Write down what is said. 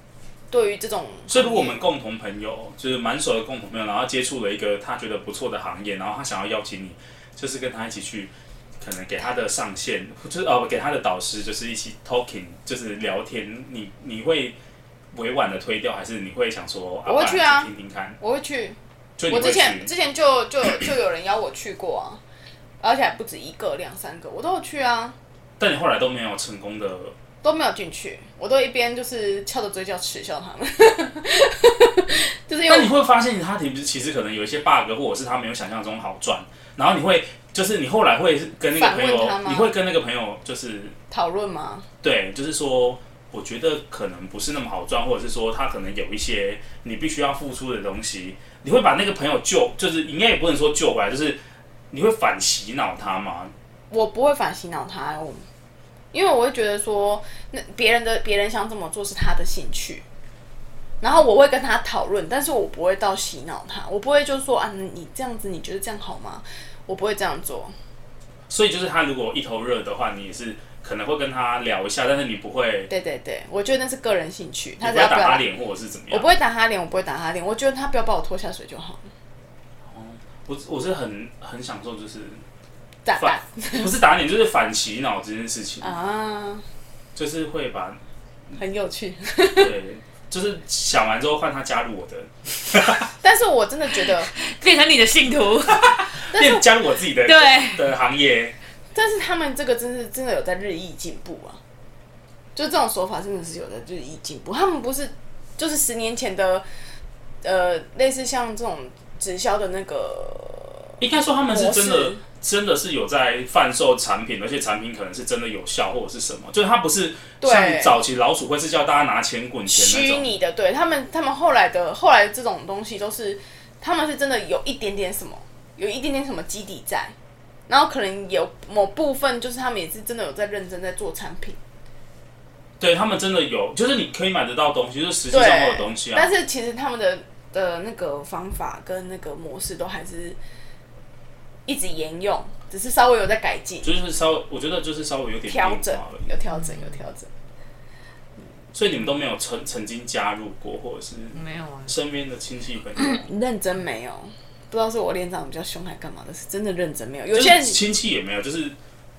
对于这种，所以如果我们共同朋友就是蛮熟的共同朋友，然后接触了一个他觉得不错的行业，然后他想要邀请你，就是跟他一起去，可能给他的上线，就是哦给他的导师，就是一起 talking，就是聊天，你你会委婉的推掉，还是你会想说，我会不然去啊听听看，我会去。就你我会之去前之前就就就有人邀我去过啊，而且还不止一个两三个，我都有去啊，但你后来都没有成功的，都没有进去，我都一边就是翘着嘴角耻笑他们， 就是因那你为会发现他其实其实可能有一些 bug，或者是他没有想象中好赚，然后你会就是你后来会跟那个朋反问他友，吗你会跟那个朋友就是讨论嘛，对，就是说，我觉得可能不是那么好赚，或者是说他可能有一些你必须要付出的东西，你会把那个朋友救，就是应该也不能说救回来，就是你会反洗脑他嘛？我不会反洗脑他，我因为我会觉得说，那别人的别人想怎么做是他的兴趣，然后我会跟他讨论，但是我不会到洗脑他，我不会就说啊，你你这样子你觉得这样好吗？我不会这样做，所以就是他如果一头热的话，你也是可能会跟他聊一下，但是你不会，对对对，我觉得那是个人兴趣，你他不会只要打不要他脸或者是怎么我样不。会打他脸，我不会打他脸，我觉得他不要把我拖下水就好了。我我是很很享受，就是打反打不是打脸，就是反洗脑这件事情，啊，就是会把很有趣。 对，就是想完之后换他加入我的，但是我真的觉得，变成你的信徒，但变是加入我自己的对，的行业。但是他们这个真是真的有在日益进步啊，就这种手法真的是有在日益进步。他们不是就是十年前的，呃，类似像这种直销的那个，应该说他们是真模的式真的是有在贩售产品，而且产品可能是真的有效或者是什么，就是它不是对像早期老鼠会是叫大家拿钱滚钱那虚种。拟的，对他们，他们后来的后来这种东西都是，他们是真的有一点点什么，有一点点什么基底在，然后可能有某部分就是他们也是真的有在认真在做产品，对他们真的有，就是你可以买得到东西，就是实际对，上会有东西啊但。是其实他们的的那个方法跟那个模式都还是一直沿用，只是稍微有在改进、就是稍微，我觉得就是稍微有点变化调整而，已嗯有调整，有调整。所以你们都没有曾曾经加入过，或者是没有啊，身边的亲戚朋友，认真没有，不知道是我脸长比较凶还干嘛的，是真的认真没有。有就些人是亲戚也没有，就是